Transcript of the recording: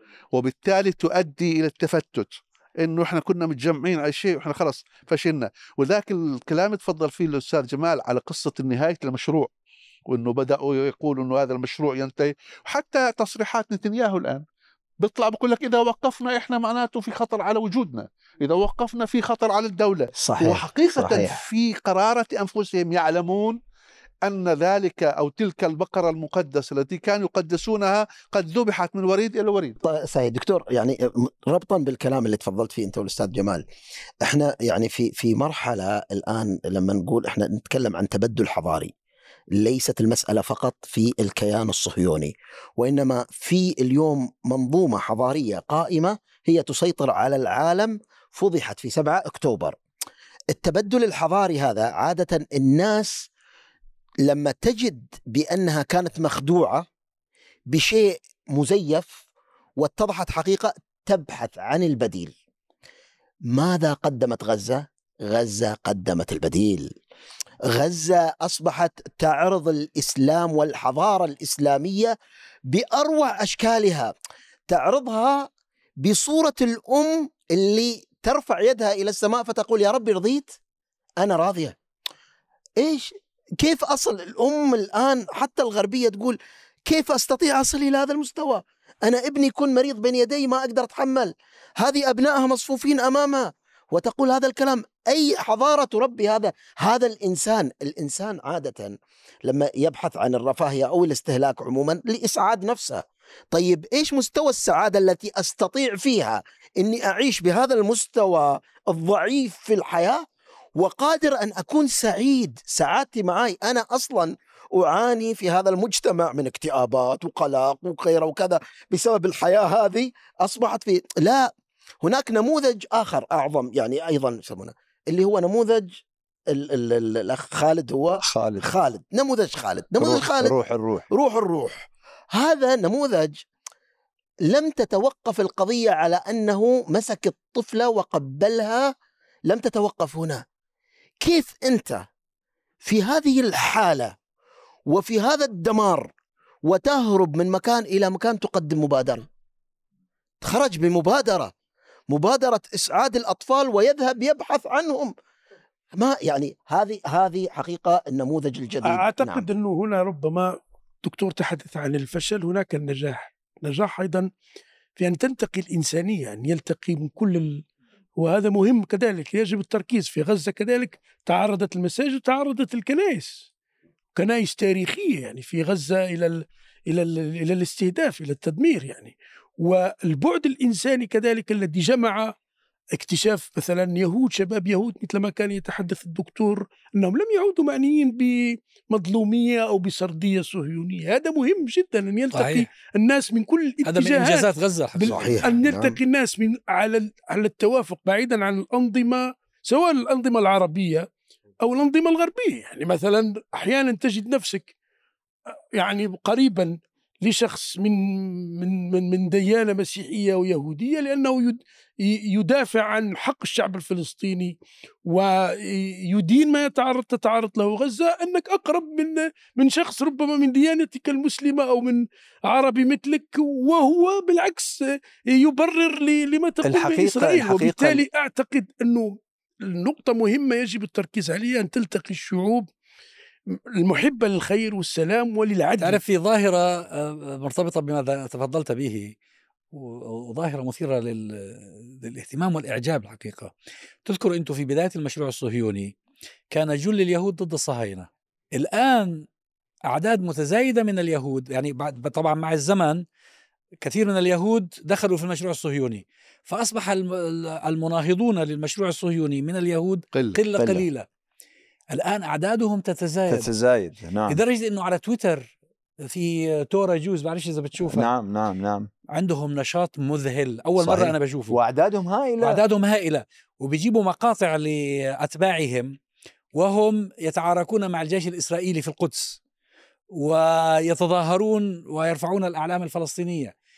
وبالتالي تؤدي إلى التفتت إنه إحنا كنا متجمعين على شيء وإحنا خلص فشلنا. وذاك الكلام تفضل فيه الأستاذ جمال على قصة نهايه المشروع وإنه بدأوا يقولوا إنه هذا المشروع ينتهي حتى تصريحات نتنياهو الآن. بيطلع بقول لك إذا وقفنا إحنا معناته في خطر على وجودنا. إذا وقفنا في خطر على الدولة. صحيح وحقيقة صحيح. في قرارة أنفسهم يعلمون أن ذلك أو تلك البقرة المقدسة التي كانوا يقدسونها قد ذبحت من وريد إلى وريد. طيب سيد دكتور يعني ربطا بالكلام اللي تفضلت فيه أنت والاستاذ جمال إحنا يعني في في مرحلة الآن لما نقول إحنا نتكلم عن تبدل حضاري. ليست المسألة فقط في الكيان الصهيوني وإنما في اليوم منظومة حضارية قائمة هي تسيطر على العالم فضحت في 7 أكتوبر التبدل الحضاري هذا عادة الناس لما تجد بأنها كانت مخدوعة بشيء مزيف واتضحت حقيقة تبحث عن البديل. ماذا قدمت غزة؟ غزة قدمت البديل. غزة أصبحت تعرض الإسلام والحضارة الإسلامية بأروع أشكالها. تعرضها بصورة الأم اللي ترفع يدها إلى السماء فتقول يا ربي رضيت؟ أنا راضية. إيش كيف أصل الأم الآن حتى الغربية تقول كيف أستطيع أصل إلى هذا المستوى؟ أنا ابني يكون مريض بين يدي ما أقدر أتحمل، هذه أبنائها مصفوفين أمامها وتقول هذا الكلام، أي حضارة تربي هذا؟ هذا الإنسان، الإنسان عادة لما يبحث عن الرفاهية أو الاستهلاك عموما لإسعاد نفسه. طيب إيش مستوى السعادة التي أستطيع فيها إني أعيش بهذا المستوى الضعيف في الحياة وقادر أن أكون سعيد سعادتي معي أنا أصلا أعاني في هذا المجتمع من اكتئابات وقلق وغيره وكذا بسبب الحياة هذه أصبحت في لا هناك نموذج آخر أعظم يعني أيضا يسمونه؟ اللي هو نموذج ال- ال- ال- الأخ خالد هو خالد. خالد. نموذج خالد. نموذج روح خالد. روح الروح. روح الروح. هذا نموذج لم تتوقف القضية على أنه مسك الطفلة وقبلها. لم تتوقف هنا. كيف أنت في هذه الحالة وفي هذا الدمار وتهرب من مكان إلى مكان تقدم مبادرة؟ خرج بمبادرة. مبادرة إسعاد الأطفال ويذهب يبحث عنهم. ما يعني هذه هذه حقيقة النموذج الجديد. أعتقد أنه هنا ربما دكتور تحدث عن الفشل هناك النجاح. نجاح أيضا في أن تلتقي الإنسانية أن يلتقي من كل ال... وهذا مهم كذلك. يجب التركيز في غزة كذلك. تعرضت المساجد تعرضت الكنائس. كنائس تاريخية يعني في غزة إلى ال... إلى ال... إلى الاستهداف إلى التدمير يعني. والبعد الإنساني كذلك الذي جمع اكتشاف مثلا يهود شباب يهود مثل ما كان يتحدث الدكتور أنهم لم يعودوا معنيين بمظلومية أو بسردية صهيونية، هذا مهم جدا أن يلتقي صحيح. الناس من كل هذا من الاتجاهات. انجازات غزه بال- صحيح. أن نعم. يلتقي الناس من على على التوافق بعيدا عن الأنظمة سواء الأنظمة العربية أو الأنظمة الغربية، يعني مثلا أحيانا تجد نفسك يعني قريبا لشخص من من من من ديانة مسيحية ويهودية لأنه يدافع عن حق الشعب الفلسطيني ويدين ما يتعرض تتعرض له غزة. أنك أقرب من من شخص ربما من ديانتك المسلمة أو من عربي مثلك وهو بالعكس يبرر لما تقوم به الحقيقة- إسرائيل. الحقيقة- وبالتالي أعتقد أنه النقطة مهمة يجب التركيز عليها أن تلتقي الشعوب المحبة للخير والسلام وللعدل. تعرف في ظاهرة آه، مرتبطة بما تفضلت به وظاهرة مثيرة لل- للاهتمام والإعجاب الحقيقة. تذكر أنت في بداية المشروع الصهيوني كان جل اليهود ضد الصهاينة. الآن أعداد متزايدة من اليهود يعني بعد طبعا مع الزمن كثير من اليهود دخلوا في المشروع الصهيوني. فأصبح الم- المناهضون للمشروع الصهيوني من اليهود قل قلة قلة. قليلة. الآن أعدادهم تتزايد. تتزايد نعم. لدرجة إنه على تويتر في تورا جوز بعرفش إذا بتشوفها نعم نعم نعم. عندهم نشاط مذهل أول صحيح. مره أنا بشوفه. وأعدادهم هائلة. وأعدادهم هائلة. وبيجيبوا مقاطع لأتباعهم وهم يتعاركون مع الجيش الإسرائيلي في القدس ويتظاهرون ويرفعون الأعلام الفلسطينية.